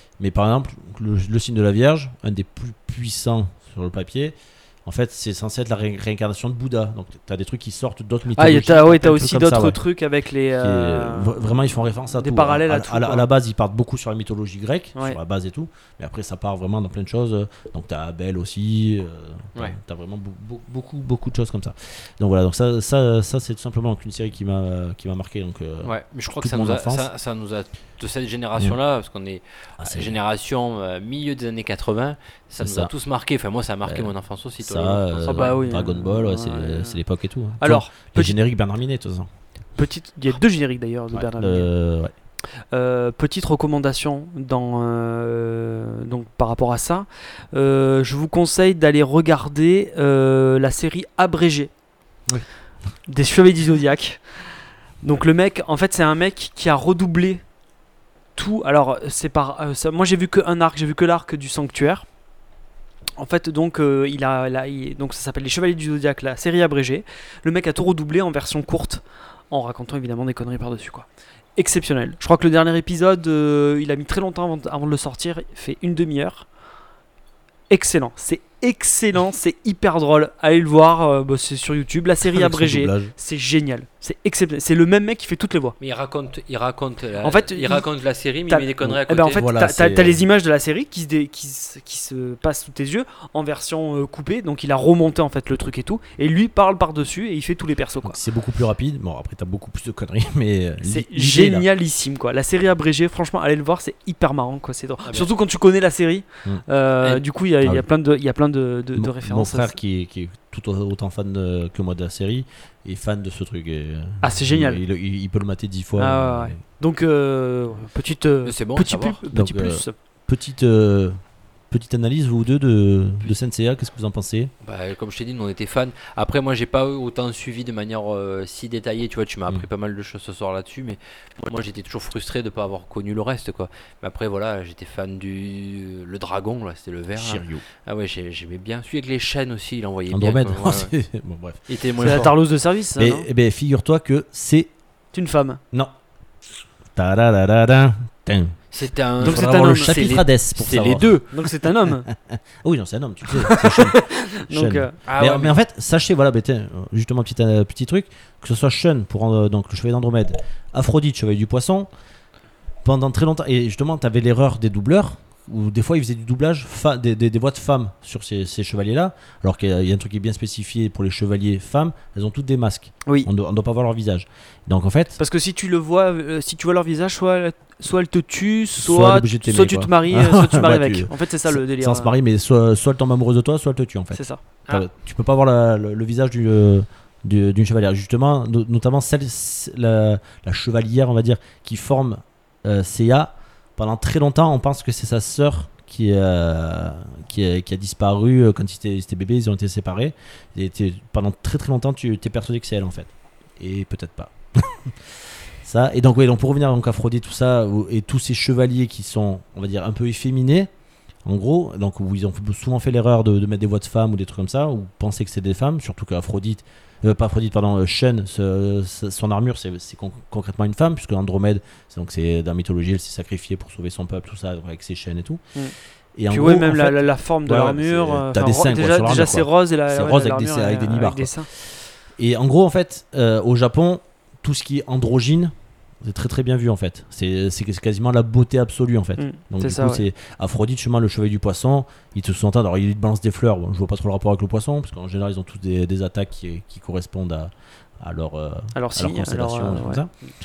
Mais par exemple, le, le signe de la Vierge, un des plus puissants sur le papier, en fait, c'est censé être la ré- réincarnation de Bouddha. Donc, tu as des trucs qui sortent d'autres mythologies. Ah, il y a- t'as ouais, plein t'as de aussi trucs comme ça, d'autres ouais. trucs avec les. Qui est- euh, v- Vraiment, ils font référence à des tout. parallèles à la- tout, la, quoi. la base, ils partent beaucoup sur la mythologie grecque, Ouais. sur la base et tout. Mais après, ça part vraiment dans plein de choses. Donc, t'as Abel aussi. euh, t'as- Ouais. T'as vraiment beau- beau- beaucoup, beaucoup de choses comme ça. Donc voilà. Donc ça, ça, ça c'est tout simplement donc, une série qui m'a, qui m'a marqué. Donc, euh, Ouais, mais je crois que Toute ça mon nous, a, enfance. Mmh. ça, ça nous a de cette génération-là, parce qu'on est ah, c'est- euh, génération euh, milieu des années 80, ça C'est nous a ça. tous marqué. Enfin, moi, ça a marqué Euh, mon enfance aussi. toi, ça, mon enfance. euh, Ah bah oui, Dragon euh, Ball, ouais, c'est, ouais. c'est l'époque et tout. hein. Alors, le petit- générique Bernard Minet, de toute façon. petite, il y a deux génériques d'ailleurs de Ouais, Bernard Minet. le- ouais. Euh, petite recommandation dans, euh, donc, par rapport à ça, Euh, je vous conseille d'aller regarder euh, la série abrégée Oui. des Chevaliers du Zodiaque. Donc le mec, en fait, c'est un mec qui a redoublé tout. Alors c'est par, euh, ça- moi j'ai vu qu'un arc, j'ai vu que l'arc du Sanctuaire. En fait, donc, euh, il a, là, il- donc ça s'appelle Les Chevaliers du Zodiaque, la série abrégée. Le mec a tout redoublé en version courte, en racontant évidemment des conneries par-dessus, quoi exceptionnel. Je crois que le dernier épisode, euh, il a mis très longtemps avant de, avant de le sortir, il fait une demi-heure. Excellent, c'est excellent, c'est hyper drôle. Allez le voir, euh, bah, c'est sur YouTube, la série Avec son abrégée, doublage. c'est génial, c'est exceptionnel. C'est le même mec qui fait toutes les voix. Mais il raconte, il raconte, la, En fait, il, il- raconte la série, mais il t'as- met des conneries à Eh côté. ben, en fait, Voilà, t'as- t'as c'est- t'as les images de la série qui se, dé- qui, se, qui se passent sous tes yeux en version euh, coupée, donc il a remonté en fait le truc et tout, et lui parle par-dessus et il fait tous les persos quoi. Donc, c'est beaucoup plus rapide. Bon, après, t'as beaucoup plus de conneries, mais. euh, C'est l'idée, là. génialissime quoi. La série abrégée, franchement, allez le voir, c'est hyper marrant quoi. C'est drôle. Ah bien. Surtout quand tu connais la série. Mm. euh, Et- du coup, il y a, il y a Ah oui. plein de, il y a plein de, de- de Mon- références. Mon frère, qui est, qui est tout au- autant fan euh, que moi de la série, est fan de ce truc. et, euh, Ah, c'est génial. Il, il- il peut le mater dix fois. Ah, euh, ouais, ouais. Donc euh, petite, euh, Mais c'est bon à petit, savoir. pu- petit Donc, euh, plus. Petite, euh, petite analyse, vous deux, de, de Senseiya, qu'est-ce que vous en pensez Bah, comme je t'ai dit, nous on était fans. Après, moi j'ai pas autant suivi de manière euh, si détaillée. Tu vois, tu m'as Mm. appris pas mal de choses ce soir là-dessus, mais moi j'étais toujours frustré de pas avoir connu le reste quoi. Mais après, voilà, j'étais fan du le dragon là, c'était le vert. là. Shiryu. Ah ouais, j'ai- j'aimais bien. Celui avec les chaînes aussi, il envoyait Andromède. Eh bien. quoi. Ouais, ouais. C'est- bon, bref. Il était moins C'est la fort. tarlose de service. ça, Mais non eh ben, figure-toi que c'est. C'est une femme. Non. Ta-da-da-da-da. Tin. C'était un. Donc, Faudra c'est avoir un le homme. C'est les- chapitre Hades pour C'est les savoir. deux. Donc c'est un homme. Ah oui, non, c'est un homme, tu le sais. c'est Shun. Donc Shun. euh, Ah mais, ouais, mais en fait, sachez, voilà, bah, tiens, euh, justement, petit, euh, petit truc, que ce soit Shun pour euh, donc, le chevalier d'Andromède, Aphrodite, chevalier du poisson, pendant très longtemps, et justement, tu avais l'erreur des doubleurs, où des fois ils faisaient du doublage fa- des, des- des voix de femmes sur ces, ces chevaliers-là, alors qu'il y a- il y a un truc qui est bien spécifié pour les chevaliers femmes, elles ont toutes des masques, oui. on ne doit, on doit pas voir leur visage. Donc en fait, Parce que si tu le vois, euh, si tu vois leur visage, soit, elle- soit elle te tue, Soit soit, elle est obligée de tu, t'aimer, soit tu te quoi. maries, euh, soit tu te maries Bah, tu- avec. En fait, c'est ça le délire. hein. sans se marier, mais soit, soit elle tombe amoureuse de toi, soit elle te tue en fait. C'est ça. Ah. T'as- Tu peux pas voir la- le, le visage du, euh, du- d'une chevalière. Justement, no- notamment celle, la, la chevalière, on va dire, qui forme euh, Seiya, Pendant très longtemps, on pense que c'est sa sœur qui, euh, qui, a, qui a disparu euh, quand ils étaient, ils étaient bébés, ils ont été séparés. Et t'es- pendant très très longtemps, tu t'es persuadé que c'est elle en fait. Et peut-être pas. ça. Et donc, oui, donc pour revenir donc, à Aphrodite, tout ça, ou- et tous ces chevaliers qui sont, on va dire, un peu efféminés, en gros, donc où ils ont souvent fait l'erreur de, de mettre des voix de femmes ou des trucs comme ça, ou penser que c'est des femmes, surtout qu'Aphrodite, euh, pas Aphrodite, pardon, euh, Shen, ce- ce- son armure, c'est c'est con- concrètement une femme, puisque Andromède, c'est donc c'est dans la mythologie, elle s'est sacrifiée pour sauver son peuple, tout ça, donc avec ses chaînes et tout. Mm. Et en Puis gros, ouais, même en la, fait, la- la forme de ouais, ouais, l'armure. c'est- euh, t'as enfin, des seins, quoi, déjà, sur l'armure, déjà quoi. c'est rose et la. C'est ouais, rose avec l'armure, des- avec des euh, nibards, Avec des quoi. seins. Et en gros, en fait, euh, au Japon, tout ce qui est androgyne, c'est très très bien vu en fait. C'est c'est quasiment la beauté absolue en fait. Mm, Donc C'est du ça. coup, ouais. c'est Aphrodite, chemin, le chevalier du poisson. Ils te sous Alors, ils te balancent des fleurs. Bon, je vois pas trop le rapport avec le poisson, parce qu'en général, ils ont tous des, des attaques qui, qui correspondent à, à leur, euh, Alors à leur si. alors, constellation. euh, comme ouais. ça.